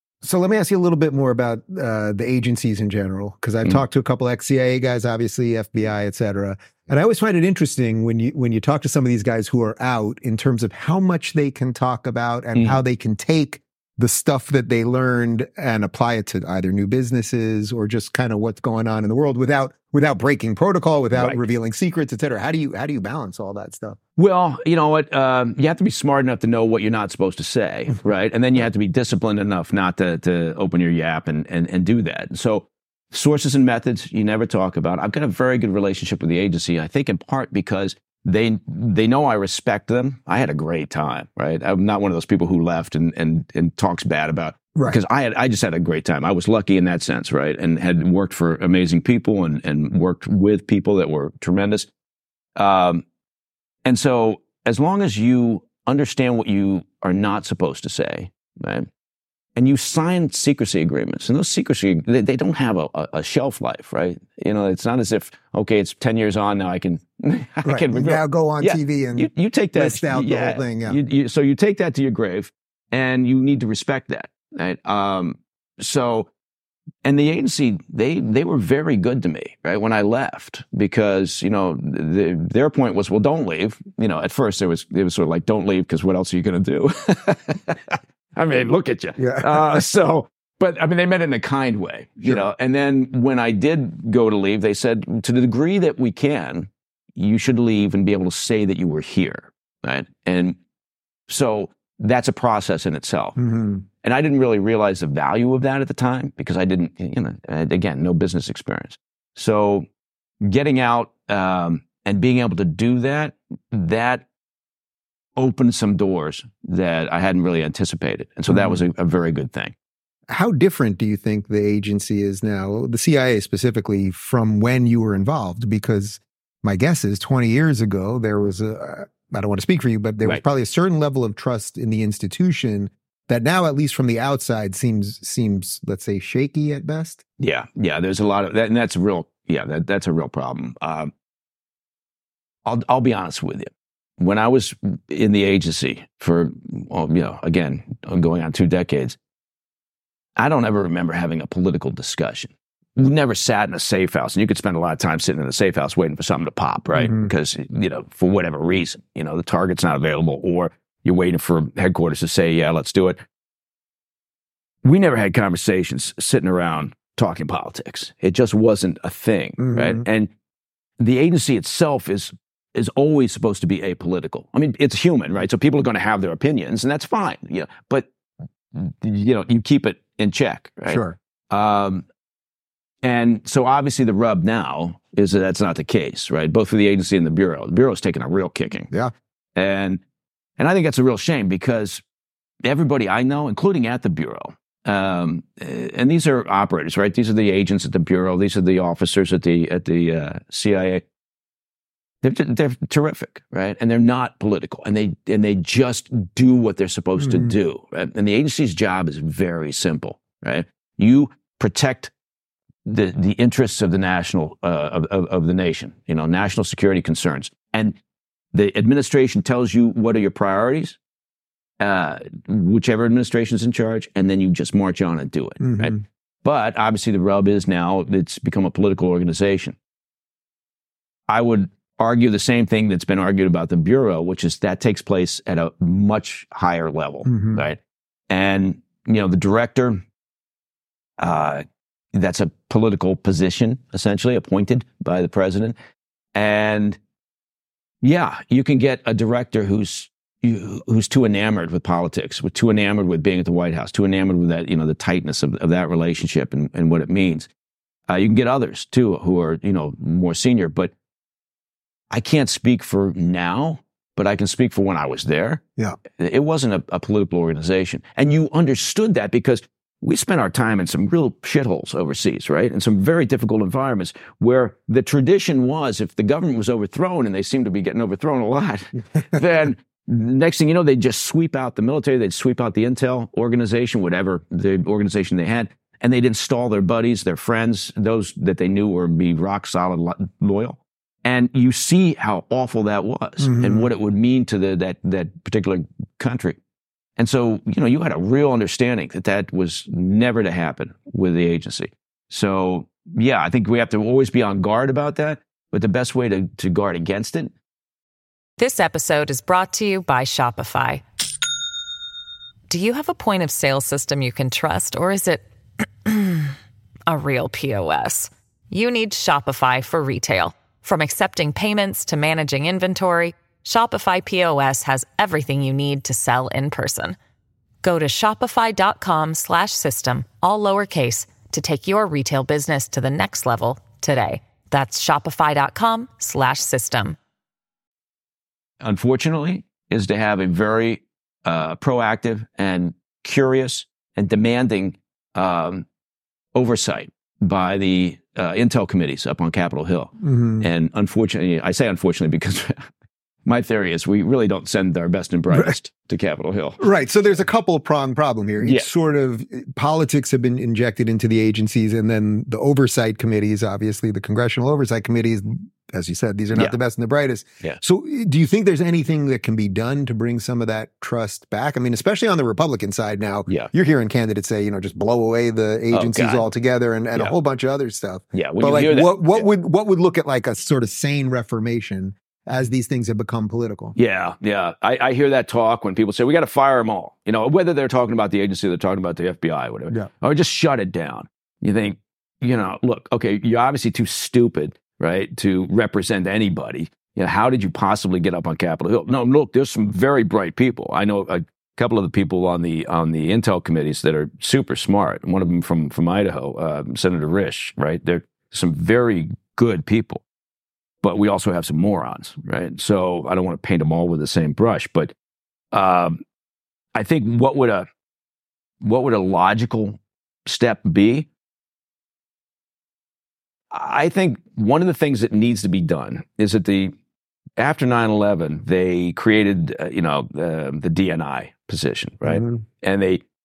So let me ask you a little bit more about uh, the agencies in general, because I've Mhm. talked to a couple ex CIA guys, obviously FBI, et cetera. And I always find it interesting when you when you talk to some of these guys who are out in terms of how much they can talk about and Mhm. how they can take the stuff that they learned and apply it to either new businesses or just kind of what's going on in the world without without breaking protocol, without Right. revealing secrets, et cetera. How do you how do you balance all that stuff? Well, you know what? Um, you have to be smart enough to know what you're not supposed to say, right? And then you have to be disciplined enough not to to open your yap and and and do that. So, sources and methods you never talk about. I've got a very good relationship with the agency. I think in part because they they know I respect them. I had a great time, right? I'm not one of those people who left and and and talks bad about Right. because I had I just had a great time. I was lucky in that sense, right? And had worked for amazing people and and worked with people that were tremendous. Um, and so as long as you understand what you are not supposed to say, right? And you sign secrecy agreements, and those secrecy they, they don't have a, a, shelf life, right? You know, it's not as if okay, it's ten years on now. I can, I Right. can now go on Yeah. TV and you, you take that list out the yeah, whole thing, yeah. You, you, so you take that to your grave, and you need to respect that. Right? Um, so, and the agency they they were very good to me, right? When I left, because you know the, their point was, well, don't leave. You know, at first it was it was sort of like, don't leave because what else are you going to do? I mean, look at you. Yeah. Uh, so, but I mean, they meant it in a kind way, you Sure. know. And then when I did go to leave, they said, to the degree that we can, you should leave and be able to say that you were here, right? And so that's a process in itself. Mhm. And I didn't really realize the value of that at the time because I didn't, you know, again, no business experience. So getting out um, and being able to do that, that opened some doors that I hadn't really anticipated. And so that was a, a very good thing. How different do you think the agency is now, the CIA specifically, from when you were involved? Because my guess is 20 years ago, there was a, I don't want to speak for you, but there was probably a certain level of trust in the institution that now, at least from the outside, seems, seems, let's say, shaky at best. Yeah, yeah. There's a lot of that, and that's a real, yeah, that, that's a real problem. Um, I'll I'll be honest with you. When I was in the agency for, well, you know, again, going on two decades, I don't ever remember having a political discussion. We never sat in a safe house, and you could spend a lot of time sitting in a safe house waiting for something to pop, right? Mhm. Because you know, for whatever reason, you know, the target's not available, or you're waiting for headquarters to say, "Yeah, let's do it." We never had conversations sitting around talking politics. It just wasn't a thing, right? Mhm. And the agency itself is is always supposed to be apolitical. I mean, it's human, right? So people are going to have their opinions, and that's fine, you know. But you know, you keep it in check, right? Sure. Um, and so obviously the rub now is that that's not the case, right? Both for the agency and the bureau. The bureau's taking a real kicking. Yeah. And and I think that's a real shame because everybody I know, including at the bureau, um, eh, and these are operators, right? These are the agents at the bureau. These are the officers at the at the uh, CIA. They're they're terrific, right? And they're not political, and they and they just do what they're supposed Mhm. to do. Right? And the agency's job is very simple, right? You protect the the interests of the national uh, of, of of the nation, you know, national security concerns, and the administration tells you what are your priorities, uh, whichever administration's in charge, and then you just march on and do it, right? Mhm. But obviously, the rub is now it's become a political organization. I would argue the same thing that's been argued about the Bureau, which is that takes place at a much higher level, Mhm. right? And, you know, the director, uh, that's a political position, essentially appointed by the president. And yeah, you can get a director who's you- who's too enamored with politics, with too enamored with being at the White House, too enamored with that, you know, the tightness of, of that relationship and, and what it means. Uh, you can get others too who are, you know, more senior, but I can't speak for now, but I can speak for when I was there. Yeah. It wasn't a, a political organization. And you understood that because we spent our time in some real shitholes overseas, right? In some very difficult environments where the tradition was if the government was overthrown, and they seemed to be getting overthrown a lot, then next thing you know, they'd just sweep out the military, they'd sweep out the intel organization, whatever the organization they had, and they'd install their buddies, their friends, those that they knew were be rock solid loyal. And you see how awful that was Mhm. and what it would mean to the, that, that particular country. And so, you know, you had a real understanding that that was never to happen with the agency. So, yeah, I think we have to always be on guard about that. But the best way to, to guard against it This episode is brought to you by Shopify. Do you have a point of sale system you can trust, or is it a real POS? You need Shopify for retail. From accepting payments to managing inventory, Shopify POS has everything you need to sell in person. Go to shopify.com slash system, all lowercase, to take your retail business to the next level today. That's shopify.com slash system. unfortunately, is to have a very uh, proactive and curious and demanding um, oversight by the uh, intel committees up on Capitol Hill. Mhm. And unfortunately, I say unfortunately because my theory is we really don't send our best and brightest to Capitol Hill. Right. So there's a couple prong problem here. It's Yeah. sort of politics have been injected into the agencies and then the oversight committees, obviously the congressional oversight committees, as you said, these are not Yeah. the best and the brightest. Yeah. So do you think there's anything that can be done to bring some of that trust back? I mean, especially on the Republican side now, Yeah. you're hearing candidates say, you know, just blow away the oh, agencies God. altogether and, and a whole bunch of other stuff. Yeah, when but like that, what what yeah. would what would look at like a sort of sane reformation as these things have become political? Yeah, yeah. I, I hear that talk when people say we got to fire them all. You know, whether they're talking about the agency, they're talking about the FBI, whatever. Yeah. Or just shut it down. You think, you know, look, okay, you're obviously too stupid, right, to represent anybody. You know, how did you possibly get up on Capitol Hill? No, look, there's some very bright people. I know a couple of the people on the on the intel committees that are super smart. One of them from from Idaho, uh, Senator Risch, right? They're some very good people but we also have some morons, right? So I don't want to paint them all with the same brush, but um, I think what would a what would a logical step be? I think one of the things that needs to be done is that the after 9/11 they created uh, you know uh, the DNI position, right? Mhm. and they